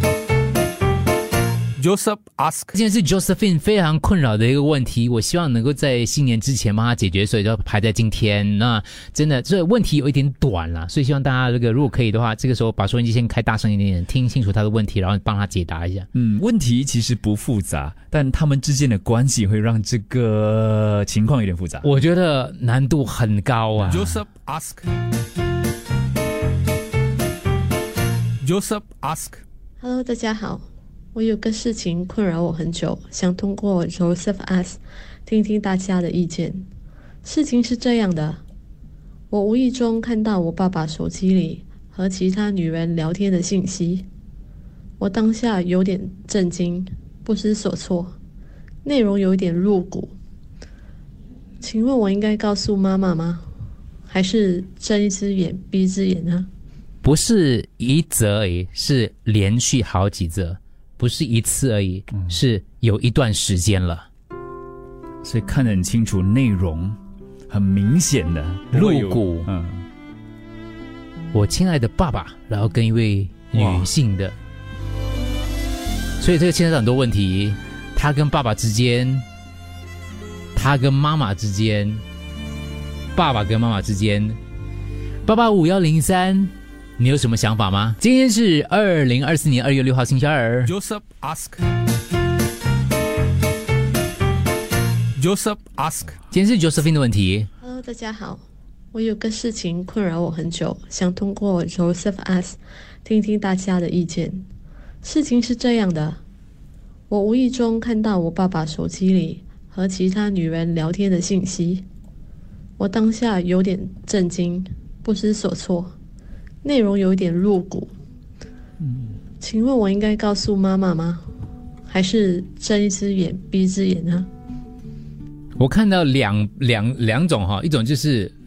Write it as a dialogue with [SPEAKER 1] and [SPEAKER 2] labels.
[SPEAKER 1] Joseph ask.
[SPEAKER 2] 今天是 Josephine 非常困扰的一个问题，我希望能够在新年之前帮他解决，所以就排在今天。那真的这问题有一点短了，所以希望大家这个如果可以的话，这个时候把收音机先开大声一点点，听清楚他的问题，然后帮他解答一下。
[SPEAKER 3] 嗯，问题其实不复杂，但他们之间的关系会让这个情况有点复杂。
[SPEAKER 2] 我觉得难度很高啊。
[SPEAKER 1] Joseph ask. Joseph ask.
[SPEAKER 4] Hello，大家好，我有个事情困扰我很久，想通过 Joseph ask 听听大家的意见。事情是这样的，我无意中看到我爸爸手机里和其他女人聊天的信息，我当下有点震惊，不知所措，内容有点露骨。请问我应该告诉妈妈吗？还是睁一只眼闭一只眼呢？
[SPEAKER 2] 不是一则而已，是连续好几则，不是一次而已，是有一段时间了。
[SPEAKER 3] 所以看得很清楚，内容很明显的
[SPEAKER 2] 露骨。
[SPEAKER 3] 嗯，
[SPEAKER 2] 我亲爱的爸爸，然后跟一位女性的，所以这个牵扯到很多问题，他跟爸爸之间，他跟妈妈之间，爸爸跟妈妈之间，八八五幺零三，你有什么想法吗？今天是二零二四年二月六号星期二
[SPEAKER 1] ，Joseph ask. Joseph ask.
[SPEAKER 2] 今天是 Josephine 的问题。
[SPEAKER 4] Hello，大家好，我有个事情困扰我很久，想通过 Joseph ask 听听大家的意见。事情是这样的，我无意中看到我爸爸手机里和其他女人聊天的信息，我当下有点震惊，不知所措，内容有一点露骨。嗯请问我应该告诉妈妈吗？还是睁一只眼闭一只眼呢？
[SPEAKER 2] 我看到两两两种哈，一种就是